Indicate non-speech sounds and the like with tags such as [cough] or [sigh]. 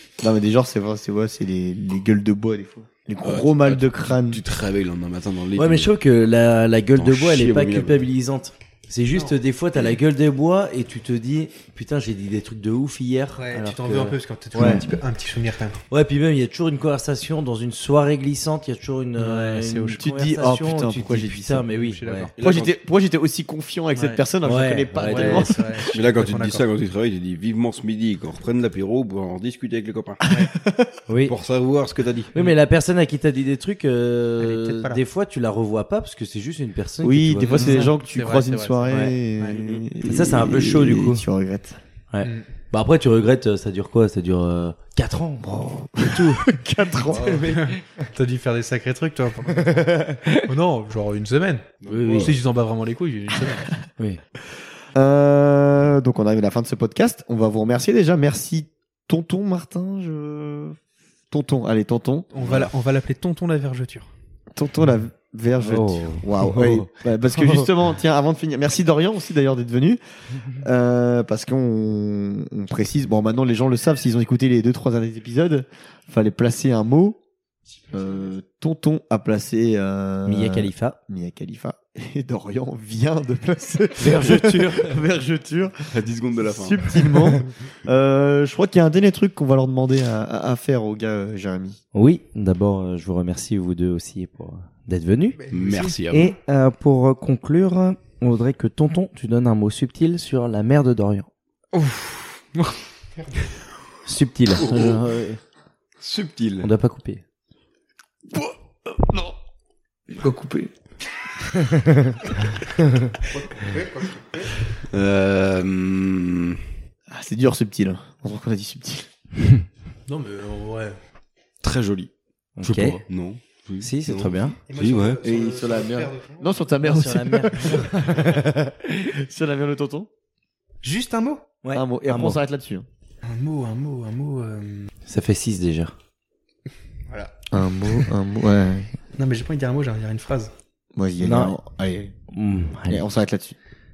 Non, mais des genres, c'est vrai, c'est ouais, c'est les, les gueules de bois, des fois. Les gros mal de crâne. Tu te réveilles le lendemain matin dans le lit. Ouais, mais je trouve que la, la gueule de T'en bois, elle chies est pas abominable. culpabilisante. C'est juste des fois, t'as la gueule de bois et tu te dis, putain, j'ai dit des trucs de ouf hier. Ouais, alors tu t'en que- veux un peu parce que t'as toujours Ouais. un, petit peu, un petit souvenir quand même. Ouais, puis même, il y a toujours une conversation dans une soirée glissante, il y a toujours une. euh, Ouais, c'est une au- Tu te dis, conversation oh, putain, où tu te pourquoi dis, j'ai dit putain, ça mais Je oui. suis d'accord. ouais. Pourquoi là, quand- j'étais- Pourquoi j'étais aussi confiant avec Ouais. cette personne alors que je Ouais, la connais pas ouais, tellement [laughs] c'est vrai. Mais là, quand tu te Complètement dis ça, d'accord. quand tu te réveilles, tu dis vivement ce midi, qu'on reprenne l'apéro pour en discuter avec les copains. Oui. Pour savoir ce que t'as dit. Oui, mais la personne à qui t'as dit des trucs, Elle est peut-être pas euh, là. des fois, tu la revois pas parce que c'est juste une personne. que tu Oui, vois des fois, pas. c'est des gens que tu C'est vrai, croises c'est une vrai, c'est soirée. vrai. et- Ouais. Ça, c'est un peu chaud, du et coup. Tu regrettes. Mm. Bah après, tu regrettes, euh, ça dure quoi Ça dure 4 ans. T'as dû faire des sacrés trucs, toi. pendant- [laughs] Oh non, genre une semaine. Oui, oui. Si tu t'en bats vraiment les couilles, une semaine. Oui. Euh, donc on arrive à la fin de ce podcast. On va vous remercier déjà. Merci Tonton Martin. Je... Tonton, allez Tonton. On va la- on va l'appeler Tonton la Vergeture. Tonton la verge. Oh. Waouh. Oh. ouais. Bah, parce que Oh. [laughs] justement, tiens, avant de finir, merci Dorian aussi d'ailleurs d'être venu. Euh, parce qu'on on précise, bon maintenant les gens le savent s'ils ont écouté les deux trois derniers épisodes, fallait placer un mot. Euh, tonton a placé euh, Mia Khalifa. Mia Khalifa. Et Dorian vient de [laughs] placer vergeture. vergeture. [laughs] À 10 secondes de la fin. [laughs] Subtilement. Euh, je crois qu'il y a un dernier truc qu'on va leur demander à, à- à faire au gars euh, Jérémy. Oui, d'abord, euh, je vous remercie vous deux aussi pour euh, d'être venus. Merci à vous. Et euh, pour euh, conclure, euh, on voudrait que Tonton, tu donnes un mot subtil sur la mère de Dorian. subtil. Euh, Subtil. on doit pas couper. Euh, hum, Ah, c'est dur subtil. hein. On voit qu'on a dit subtil. Non, mais euh, ouais. très joli. Je Ok. sais pas. Non. Oui, Si, c'est non. très bien. moi, Si, ouais. Et sur la le merde. père de- Non, sur ta mère Sur la mère. sur la mère de tonton. Juste un mot Ouais, un mot. Et un après, mot. on s'arrête là-dessus. hein. Un mot, un mot, un mot. euh, Ça fait 6 déjà. Un mot, un mot. Ouais. Non, mais j'ai pas envie de dire un mot, j'ai envie de dire une phrase. Ouais, il y a- Non. Allez, Mm, allez. allez, on s'arrête là-dessus.